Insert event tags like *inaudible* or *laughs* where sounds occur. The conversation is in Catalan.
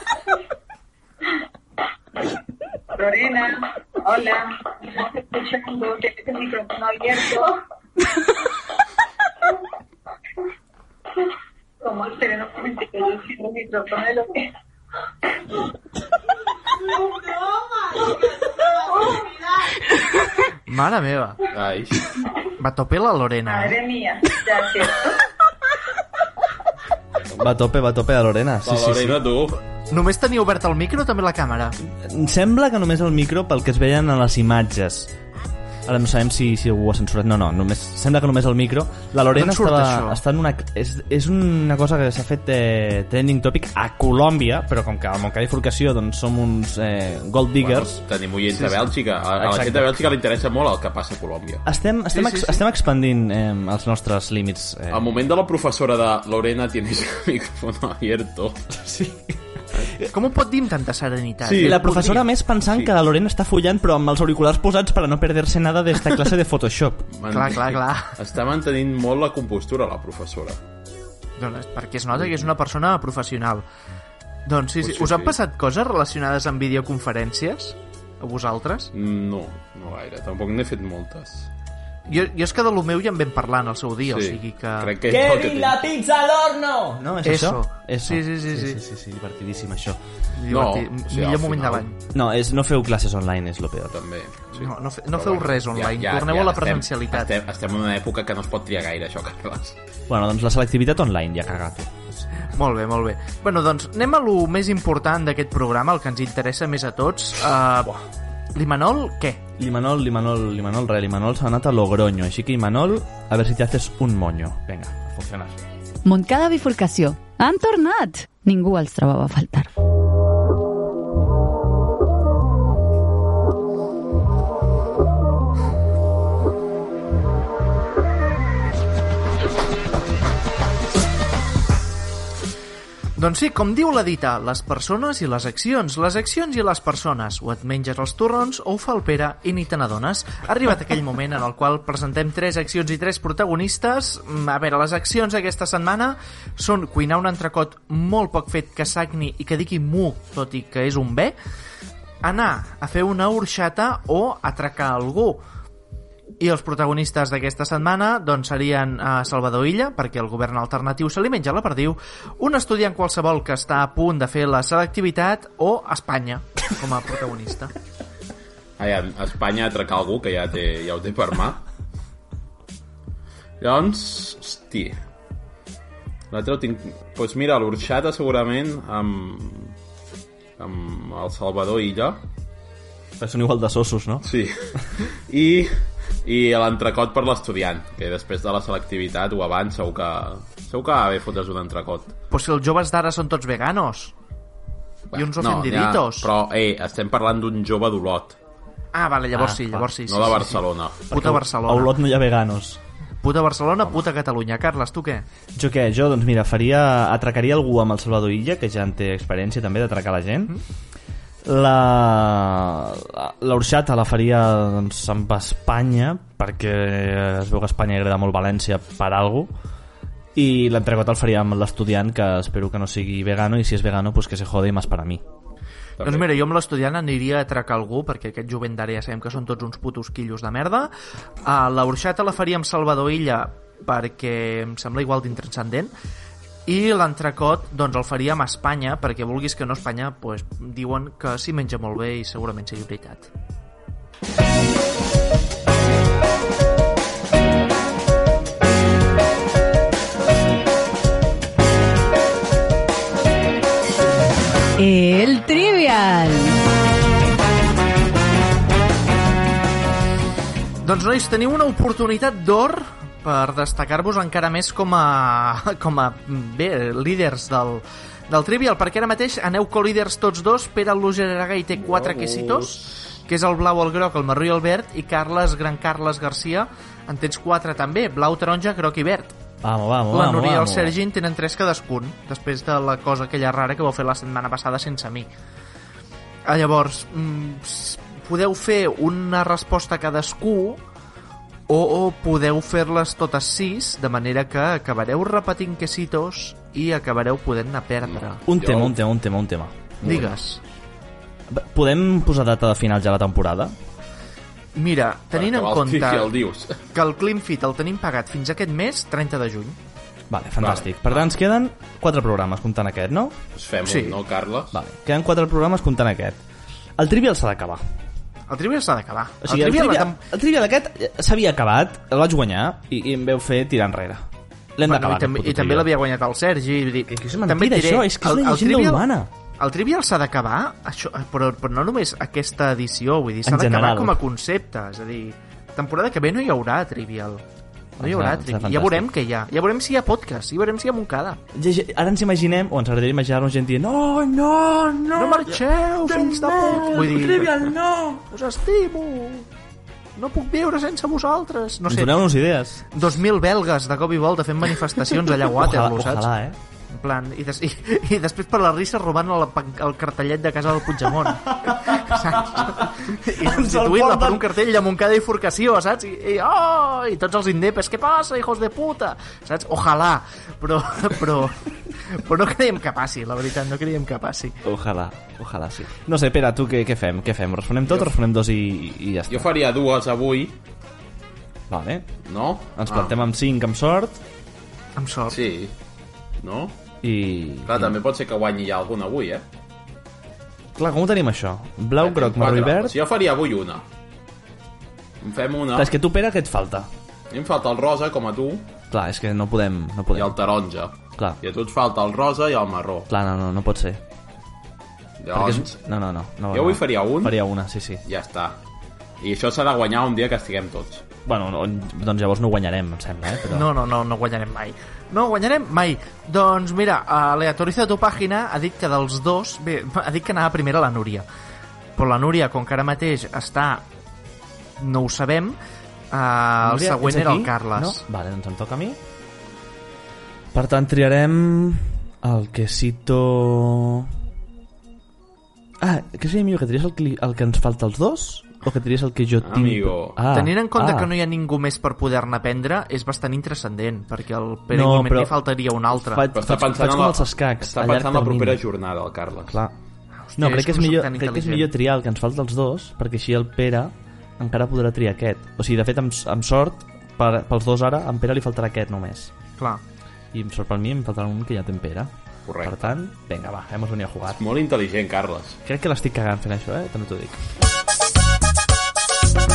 Lorena, hola, te estamos escuchando, tienes el micrófono abierto. ¿Cómo esperen un momento que yo cierro el micrófono de Lorena? Mare meva, Ai. va tope la Lorena. eh? Madre mía, ya cierto. Va a tope, va a tope de Lorena. Sí, La sí, sí. Lorena, tu. Només tenia obert el micro o també la càmera? Em sembla que només el micro pel que es veien a les imatges. Ara no sabem si, si algú ho ha censurat. No, no, només, sembla que només el micro. La Lorena D'on surt estava, això? està en una... És, és una cosa que s'ha fet eh, trending topic a Colòmbia, però com que a Montcada i Forcació doncs, som uns eh, gold diggers... Bueno, tenim oients de Bèlgica. A, a la Exacte. gent de Bèlgica li interessa molt el que passa a Colòmbia. Estem, estem, sí, ex- sí. estem expandint eh, els nostres límits. Eh. Al moment de la professora de Lorena tienes el *laughs* micrófono abierto. Sí. Com ho pot dir amb tanta serenitat? Sí. I la ho professora podria. més pensant Sí. que la Lorena està follant però amb els auriculars posats per a no perdre-se nada d'esta classe de Photoshop. Man- Clar, clar, clar. Està mantenint molt la compostura, la professora. Doncs perquè es nota que és una persona professional. Doncs sí, sí. Potser Us han sí. passat coses relacionades amb videoconferències? A vosaltres? No, no gaire. Tampoc n'he fet moltes. Jo, jo és que de lo meu ja en vam parlar en el seu dia, o sigui que... Crec que és el que tinc. pizza al horno! No, és Eso. això? Eso. Sí, sí, sí, sí, sí. sí, sí, sí divertidíssim, això. divertit. No, o sigui, al Millor moment final- d'avant. No, és, no feu classes online, és lo peor. També. Sí. No, no fe- no feu res online, torneu a la presencialitat. Estem, estem, estem en una època que no es pot triar gaire, això, Carles. Bueno, doncs la selectivitat online, ja cagat. Molt bé, molt bé. Bueno, doncs anem a lo més important d'aquest programa, el que ens interessa més a tots. Uh, L'Imanol, què? Limanol, Limanol, Limanol, re, Limanol s'ha anat a Logroño, així que Imanol, a veure si te haces un moño. Venga, a funcionar. Montcada bifurcació. Han tornat! Ningú els trobava a faltar. Doncs sí, com diu la dita, les persones i les accions, les accions i les persones. O et menges els torrons o ho fa el Pere i ni te n'adones. Ha arribat aquell moment en el qual presentem tres accions i tres protagonistes. Mm, A veure, les accions aquesta setmana són cuinar un entrecot molt poc fet que sagni i que digui mu, tot i que és un bé, anar a fer una orxata o atracar algú. I els protagonistes d'aquesta setmana doncs, serien eh, Salvador Illa, perquè el govern alternatiu se li menja la perdiu, un estudiant qualsevol que està a punt de fer la selectivitat o Espanya com a protagonista. Ai, a Espanya atracar algú que ja, té, ja ho té per mà. Llavors, hòstia. L'altre ho tinc... Doncs pues mira, l'Orxata segurament amb... amb el Salvador Illa. Però són igual de sossos, no? Sí. I, i l'entrecot per l'estudiant, que després de la selectivitat o abans segur que, Segur que va bé fotre's un entrecot. Però si els joves d'ara són tots veganos. I uns ofendiditos. Ja, però, eh, estem parlant d'un jove d'Olot, Ah, vale, llavors Ah, sí, clar. llavors sí. sí, no de sí, Barcelona. Sí. Puta Barcelona. A Olot no hi ha veganos. Puta Barcelona, puta Catalunya. Carles, tu què? Jo què? Jo, doncs mira, faria... Atracaria algú amb el Salvador Illa, que ja en té experiència també d'atracar la gent. Mm-hmm. La... la- L'orxata la faria doncs, amb Espanya, perquè eh, es veu que Espanya agrada molt València per algo i l'entrecot el faria amb l'estudiant que espero que no sigui vegano i si és vegano pues que se jode i més per a mi També. Doncs mira, jo amb l'estudiant aniria a atracar algú, perquè aquest jovent d'ara ja sabem que són tots uns putos quillos de merda. A la horxata la faria amb Salvador Illa, perquè em sembla igual d'intranscendent. I l'entrecot, doncs el faria amb Espanya, perquè vulguis que no Espanya, pues, diuen que s'hi menja molt bé i segurament sigui veritat. El Trivial. Doncs nois, teniu una oportunitat d'or per destacar-vos encara més com a, *laughs* com a bé, líders del, del Trivial, perquè ara mateix aneu co-líders tots dos, Pere Lugeraga i té quatre quesitos, que és el blau, el groc, el marró i el verd, i Carles, Gran Carles Garcia, en tens quatre també, blau, taronja, groc i verd. Vamos, vamos, La vamos, Núria i el vamos. Sergi en tenen tres cadascun, després de la cosa aquella rara que vau fer la setmana passada sense mi. Ah, Llavors, mm, s- podeu fer una resposta a cadascú o, o podeu fer-les totes sis, de manera que acabareu repetint quesitos i acabareu podent anar a perdre. Un tema, un tema, un tema, un tema Digues. Podem posar data de final ja a la temporada? Mira, tenint en Acabar el compte tiki, El dius. que el Clean Fit el tenim pagat fins aquest mes, 30 de juny, Vale, fantàstic. Per tant, ens queden 4 programes comptant aquest, no? Pues fem Sí. sí. un, no, Carles? Vale, queden 4 programes comptant aquest. El Trivial s'ha d'acabar. el Trivial s'ha d'acabar. O sigui, el, Trivial la trivial, tem- el trivial aquest eh, s'havia acabat, el vaig guanyar i, i em veu fer tirar enrere. L'hem Bueno, d'acabar. i, tam i també l'havia guanyat el Sergi vull dir, que és mentida, això, és que és una llegenda urbana. el Trivial s'ha d'acabar això, eh, però, però no només aquesta edició vull dir, s'ha En d'acabar general. com a concepte és a dir, temporada que ve no hi haurà Trivial no hi Em haurà Trivial ja sembla- em sembla fantàstic. guanyat. veurem què hi ha ja veurem si hi ha podcast, ja veurem si hi ha Montcada Ara ens imaginem, o ens agradaria imaginar-nos gent dient no, no, no, no marxeu, fills de puta vull dir, Trivial, no! us estimo no puc viure sense vosaltres no Ens sé, doneu-nos idees. 2.000 belgues de cop i volta fent manifestacions allà a Waterloo, saps? ojalà, eh? En plan, i, des, *laughs* i, i després per la risa robant el, el cartellet de casa del Puigdemont. saps? I substituint-la per un cartell de Montcada i Forcació, saps? I, i, oh, i tots els indepes, què passa, hijos de puta? Saps? Ojalà, però, *laughs* però, però no creiem que passi, la veritat, no creiem que passi. Ojalà, ojalà, sí. No sé, Pere, tu què, què fem? Què fem? Responem tot, responem dos i, i ja està. Jo faria dues avui, Vale. no? Ah. Ah, Ens plantem amb cinc, amb sort, Amb sort. Sí. Sí. No? i... Clar, també pot ser que guanyi ja algun avui, eh? Clar, com ho tenim, això? Blau, groc, marró i Quatre. verd... O sigui, jo faria avui una. En fem una. Clar, és que tu, Pere, què et falta? A mi em falta el rosa, com a tu, Clar, és que no podem... No i podem. el taronja. Clar. I a tu et falta el rosa i el marró. Clar, no, no, no pot ser. Perquè Llavors, és... No, no, no. no Doncs, Jo avui no. faria un. Faria una, sí, sí. ja està. I això s'ha de guanyar un dia que estiguem tots. Bueno, no, doncs llavors no ho guanyarem, em sembla, eh? Però... No, no, no, no guanyarem mai. No guanyarem mai. Doncs mira, aleatoriza tu pàgina ha dit que dels dos... Bé, *laughs* ha dit que anava primera la Núria. Però la Núria, com que ara mateix està... No ho sabem, eh, el Núria, següent ets era el aquí? Carles. No? Vale, doncs em toca a mi. Per tant, triarem el quesito... Ah, què seria millor? Que tries el, que- el que ens falta als dos? O que tries el que jo tinc? Amigo. Ah, Tenint en compte ah. que no hi ha ningú més per poder-ne prendre, és bastant intrascendent, perquè el Pere no, No, igualment però- però... faltaria un altre. Faig, Però està faig, pensant faig en com la- els escacs. Està a llarg pensant en la termini. propera jornada, el Carles. Clar. No, crec és que, és com millor, soc tan crec que és intel·ligent. millor triar el que ens falta els dos, perquè així el Pere encara podrà triar aquest. O sigui, de fet, amb, amb sort, per, pels dos ara, a en Pere li faltarà aquest només. Clar. I amb sort per mi em faltarà un que ja té en Pere. Correcte. Per tant, vinga, va, hemos venit a jugar. Molt intel·ligent, Carles. Crec que l'estic cagant fent això, eh? També t'ho dic.